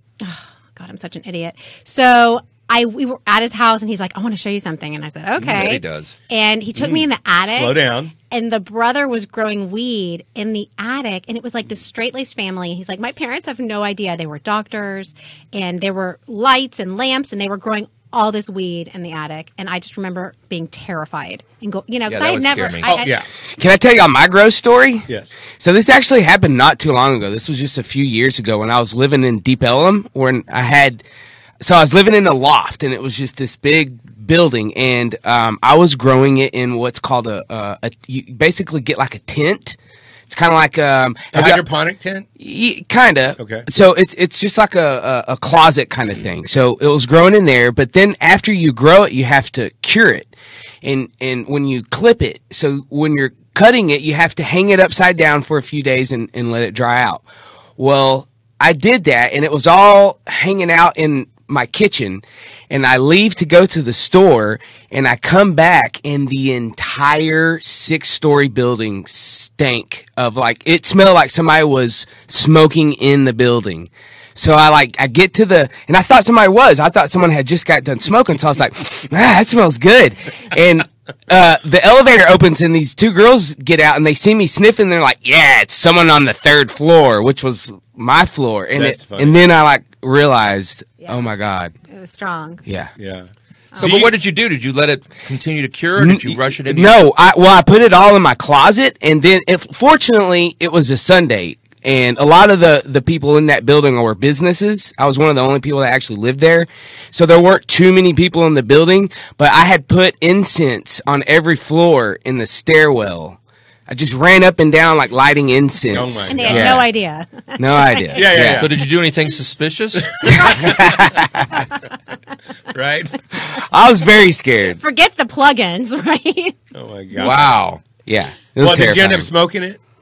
oh, God, I'm such an idiot. So I we were at his house, and he's like, "I want to show you something," and I said, "Okay." bet he does. And he took me in the attic. Mm. Slow down. And the brother was growing weed in the attic, and it was like this straight laced family. He's like, My parents have no idea. They were doctors, and there were lights and lamps, and they were growing all this weed in the attic. And I just remember being terrified and go, you know, Yeah, because that I had would never. scare me. I, oh, I- yeah, Can I tell y'all my gross story? yes. So this actually happened not too long ago. This was just a few years ago when I was living in Deep Ellum when I had so I was living in a loft and it was just this big building and um, I was growing it in what's called a, a, a you basically get like a tent. It's kind of like um A have y'all- hydroponic tent. kind of Okay. so it's it's just like a, a, a closet kind of thing so it was growing in there but then after you grow it you have to cure it and and when you clip it so when you're cutting it you have to hang it upside down for a few days and, and let it dry out well i did that and it was all hanging out in my kitchen and i leave to go to the store and i come back and the entire six story building stank of like it smelled like somebody was smoking in the building so i like i get to the and i thought somebody was i thought someone had just got done smoking so i was like ah, that smells good and uh, the elevator opens and these two girls get out and they see me sniffing. They're like, "Yeah, it's someone on the third floor," which was my floor. And That's it- funny. and then I like realized, oh my god, It was strong. yeah. Yeah. So, Do but you- what did you do? Did you let it continue to cure? Or did you rush it in? No, I well, I put it all in my closet, and then it, fortunately, it was a Sunday, and a lot of the the people in that building were businesses. I was one of the only people that actually lived there, so there weren't too many people in the building. But I had put incense on every floor in the stairwell. I just ran up and down like lighting incense. Oh my And they had Yeah. no idea. No idea. Yeah, yeah, yeah. So did you do anything suspicious? Right. I was very scared. Forget the plugins, right? Oh my god. wow. Yeah. It was Well, did you end terrifying. up smoking it?